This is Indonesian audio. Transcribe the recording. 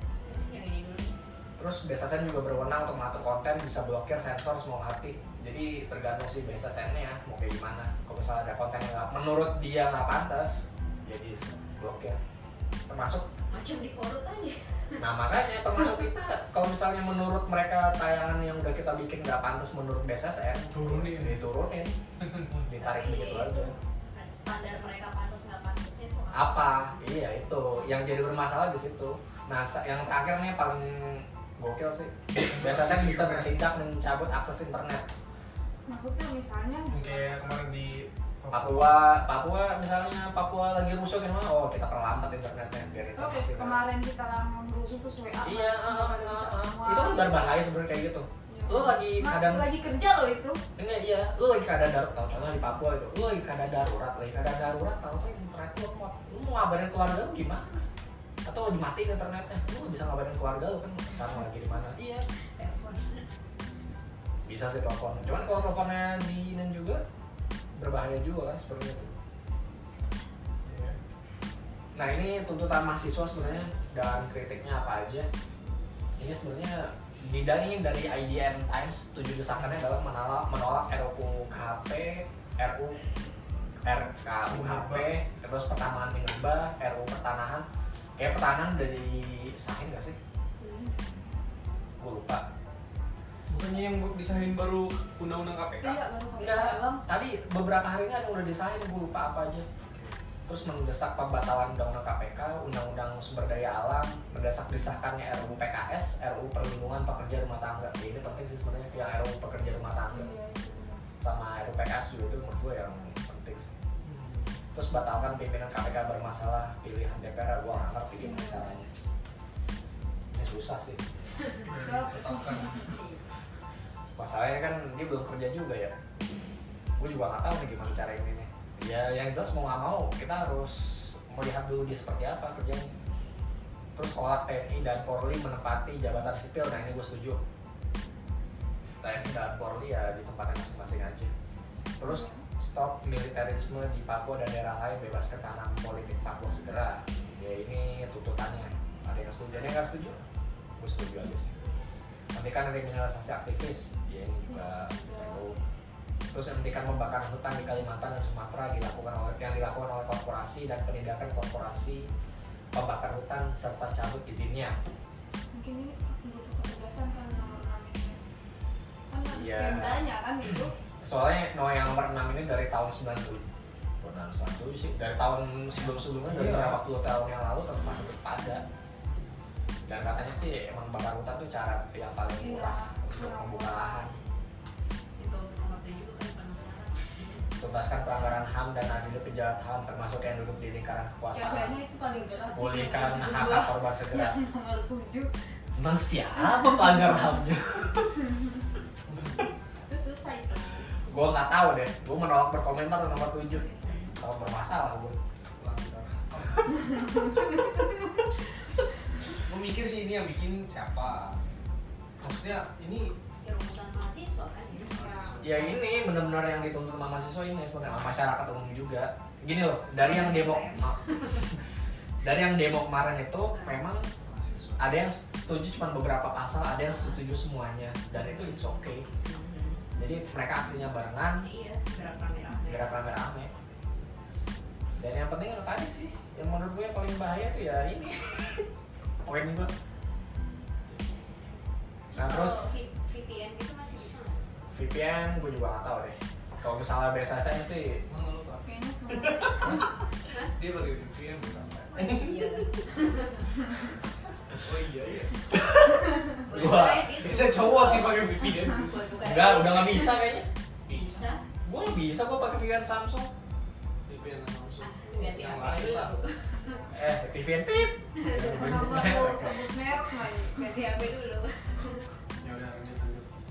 Terus BSSN juga berwenang untuk mengatur konten bisa blokir sensor semua hati. Jadi tergantung si BSSN nya mau kayak gimana. Kalau misalnya ada konten yang nggak menurut dia nggak pantas jadi blokir. Termasuk Macam di korut aja. Nah makanya termasuk kita kalau misalnya menurut mereka tayangan yang udah kita bikin nggak pantas menurut BSSN Turunin. diturunin. Ditarik Tapi begitu itu aja. standar mereka pantas nggak pantasnya itu apa? Iya itu. Yang jadi bermasalah di situ. Nah yang terakhir nih paling gokil sih. BSSN bisa bertindak mencabut akses internet. Maksudnya misalnya Yang kayak kemarin di Papua. Papua misalnya Papua lagi rusuh gimana? Oh kita perlambat internetnya biar Oke, internet kemarin kita lama merusuh terus WA iya kan, ah, pada ah, ah. semua. itu kan berbahaya sebenarnya kayak gitu. Iya. lo lagi Ma- kadang lagi kerja loh itu. Enggak iya. Lo lagi keadaan darurat tau contohnya di Papua itu. Lo lagi keadaan darurat lagi keadaan darurat tau tuh internet lo mau lo mau ngabarin keluarga lo gimana atau dimatiin internetnya. Nggak bisa ngabarin keluarga lo kan? Sekarang lagi di mana? Iya. Telepon bisa sih telepon. Cuman kalau teleponnya di ini juga berbahaya juga kan seperti itu Iya. nah ini tuntutan mahasiswa sebenarnya dan kritiknya apa aja? Ini sebenarnya bidangin dari IDN Times tujuh desakannya adalah menolak menolak RUU KHP RU RKUHP terus pertanahan minerba RU pertanahan kayak pertanahan udah disahin gak sih gue lupa bukannya yang disahin baru undang-undang KPK iya baru tadi beberapa hari ini ada yang udah disahin, gue lupa apa aja. Terus mendesak pembatalan undang-undang KPK, undang-undang sumber daya alam, mendesak disahkannya RUU PKS, RUU perlindungan pekerja rumah tangga. Ya, ini penting sih sebenarnya yang RUU pekerja rumah tangga Iya, itu benar. sama RUU PKS juga itu menurut gue yang. Terus batalkan pimpinan KPK bermasalah pilihan DPR, gue nggak ngerti gimana caranya. Ini susah sih. Masalahnya kan dia belum kerja juga ya. Gue juga nggak tahu nih gimana cara ini nih. Ya yang jelas mau nggak mau kita harus melihat dulu dia seperti apa kerjanya. Terus tolak TNI dan Polri menempati jabatan sipil. Nah ini gue setuju. TNI dan Polri ya di tempatnya masing-masing aja. Terus stop militerisme di Papua dan daerah lain bebaskan tahanan politik Papua segera. Ya ini tuntutannya. Ada yang setuju ada yang nggak setuju? Gue setuju aja sih. Hentikan kriminalisasi aktivis. Ya ini juga perlu. Terus hentikan pembakaran hutan di Kalimantan dan Sumatera dilakukan oleh yang dilakukan oleh korporasi dan penindakan korporasi pembakar hutan serta cabut izinnya. Mungkin ini butuh ketegasan kan nomor enam ini. Kan Iya. pemdanya kan itu soalnya no yang nomor 6 ini dari tahun 97 bukan 97 sih. Dari tahun sebelum-sebelumnya dari Iya. beberapa puluh tahun yang lalu tetap masih tetap ada. Dan katanya sih emang bakar hutan tuh cara yang paling Iya, murah untuk membuka lahan. Itu nomor tujuh kan penasaran tuntaskan pelanggaran HAM dan adil pejabat HAM termasuk yang duduk di lingkaran ya kekuasaan kayaknya itu paling berat sih. Pulihkan hak hak korban segera. Yang nomor tujuh. Emang siapa pelanggar HAM-nya? gue nggak tahu deh. Gue menolak berkomentar tentang nomor 7 kalau bermasalah gue gue mikir sih ini yang bikin siapa. Maksudnya ini ya mahasiswa kan ya ya ini benar-benar yang dituntut sama mahasiswa ini sebenarnya sama masyarakat umum juga. Gini loh dari yang demo dari yang demo kemarin itu memang mahasiswa. ada yang setuju cuma beberapa pasal ada yang setuju semuanya. Dan itu it's okay jadi mereka aksinya barengan. Iya gerak rame-rame. Gerak rame-rame. Dan yang penting yang tadi sih yang menurut gue yang paling bahaya tuh ya ini. Poin gue nah terus VPN itu masih bisa nggak? VPN gue juga gak tahu deh. Kalau misalnya BSSN sih nggak lupa dia pakai VPN bukan Oh iya oh iya iya Gua- biasa cowok sih pakai VPN enggak udah gak bisa kayaknya. Bisa. Gue gak bisa gue pakai VPN Samsung. VPN langsung ah yang lain lah. Eh VPN pip. Kenapa lu sebut merek lagi. Ganti HP dulu. Ya udah lanjut lanjut.